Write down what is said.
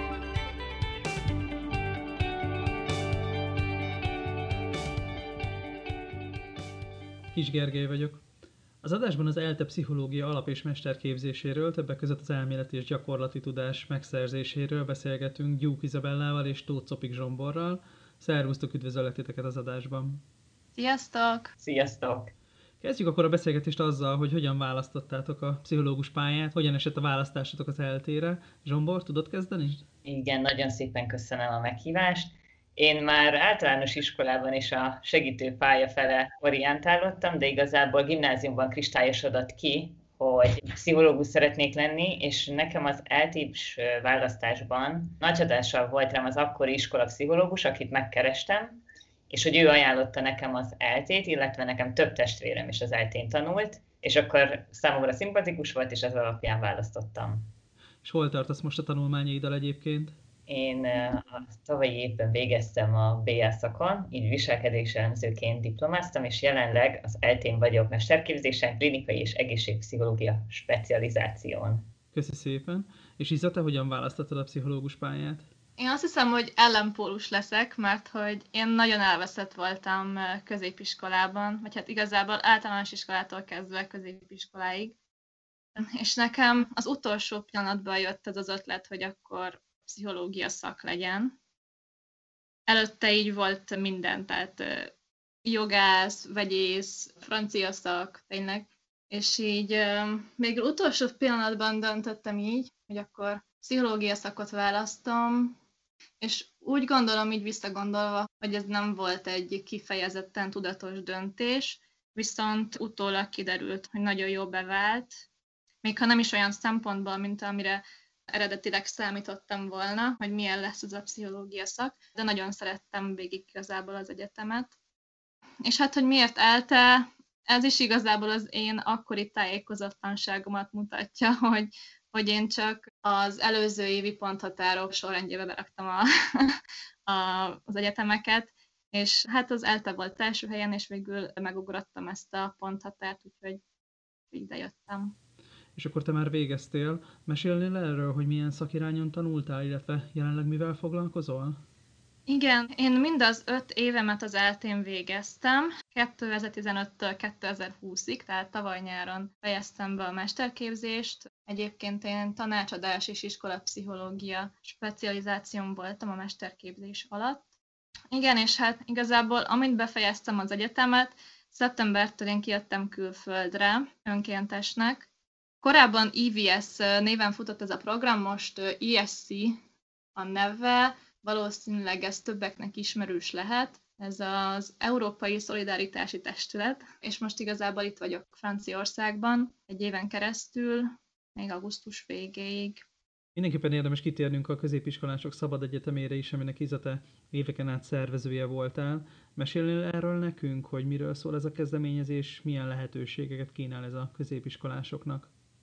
Kis Gergely vagyok. Az adásban az ELTE pszichológia alap- és mesterképzéséről, többek között az elméleti és gyakorlati tudás megszerzéséről beszélgetünk Gyúk Izabellával és Tóth Copik Zsomborral. Szervusztok, üdvözöllek titeket az adásban! Sziasztok! Sziasztok! Kezdjük akkor a beszélgetést azzal, hogy hogyan választottátok a pszichológus pályát, hogyan esett a választásotok az eltére. Zsombor, tudod kezdeni? Igen, nagyon szépen köszönöm a meghívást. Én már általános iskolában is a segítő pálya fele orientálódtam, de igazából gimnáziumban kristályosodott ki, hogy pszichológus szeretnék lenni, és nekem az eltíps választásban nagy hatással volt rám az akkori iskola pszichológus, akit megkerestem, és hogy ő ajánlotta nekem az eltét, illetve nekem több testvérem is az eltén tanult, és akkor számomra szimpatikus volt, és ez alapján választottam. És hol tartasz most a tanulmányaiddal egyébként? Én a tavalyi évben végeztem a BA szakon, így viselkedéselemzőként diplomáztam, és jelenleg az eltén vagyok mesterképzésen, klinikai és egészségpszichológia specializáción. Köszi szépen. És Iza, te hogyan választottad a pszichológus pályát? Én azt hiszem, hogy ellenpólus leszek, mert hogy én nagyon elveszett voltam középiskolában, vagy hát igazából általános iskolától kezdve középiskoláig. És nekem az utolsó pillanatban jött ez az ötlet, hogy akkor pszichológia szak legyen. Előtte így volt minden, tehát jogász, vegyész, francia szak, tényleg. És így még utolsó pillanatban döntöttem így, hogy akkor pszichológia szakot választom, és úgy gondolom, így visszagondolva, hogy ez nem volt egy kifejezetten tudatos döntés, viszont utólag kiderült, hogy nagyon jó bevált, még ha nem is olyan szempontból, mint amire eredetileg számítottam volna, hogy milyen lesz az a pszichológia szak, de nagyon szerettem végig igazából az egyetemet. És hát, hogy miért elte, ez is igazából az én akkori tájékozatlanságomat mutatja, hogy, hogy én csak az előző évi ponthatárok sorrendjébe beraktam a, a, az egyetemeket, és hát az ELTE volt első helyen, és végül megugrottam ezt a ponthatárt, úgyhogy ide jöttem. És akkor te már végeztél. Mesélnél erről, hogy milyen szakirányon tanultál, illetve jelenleg mivel foglalkozol? Igen, én mind az öt évemet az eltén végeztem, 2015-től 2020-ig, tehát tavaly nyáron fejeztem be a mesterképzést. Egyébként én tanácsadás és iskolapszichológia specializációm voltam a mesterképzés alatt. Igen, és hát igazából amint befejeztem az egyetemet, szeptembertől én kijöttem külföldre önkéntesnek, Korábban EVS néven futott ez a program, most ESC a neve, valószínűleg ez többeknek ismerős lehet. Ez az Európai Szolidaritási Testület, és most igazából itt vagyok Franciaországban egy éven keresztül, még augusztus végéig. Mindenképpen érdemes kitérnünk a középiskolások szabad egyetemére is, aminek Izate éveken át szervezője voltál. Mesélnél erről nekünk, hogy miről szól ez a kezdeményezés, milyen lehetőségeket kínál ez a középiskolásoknak?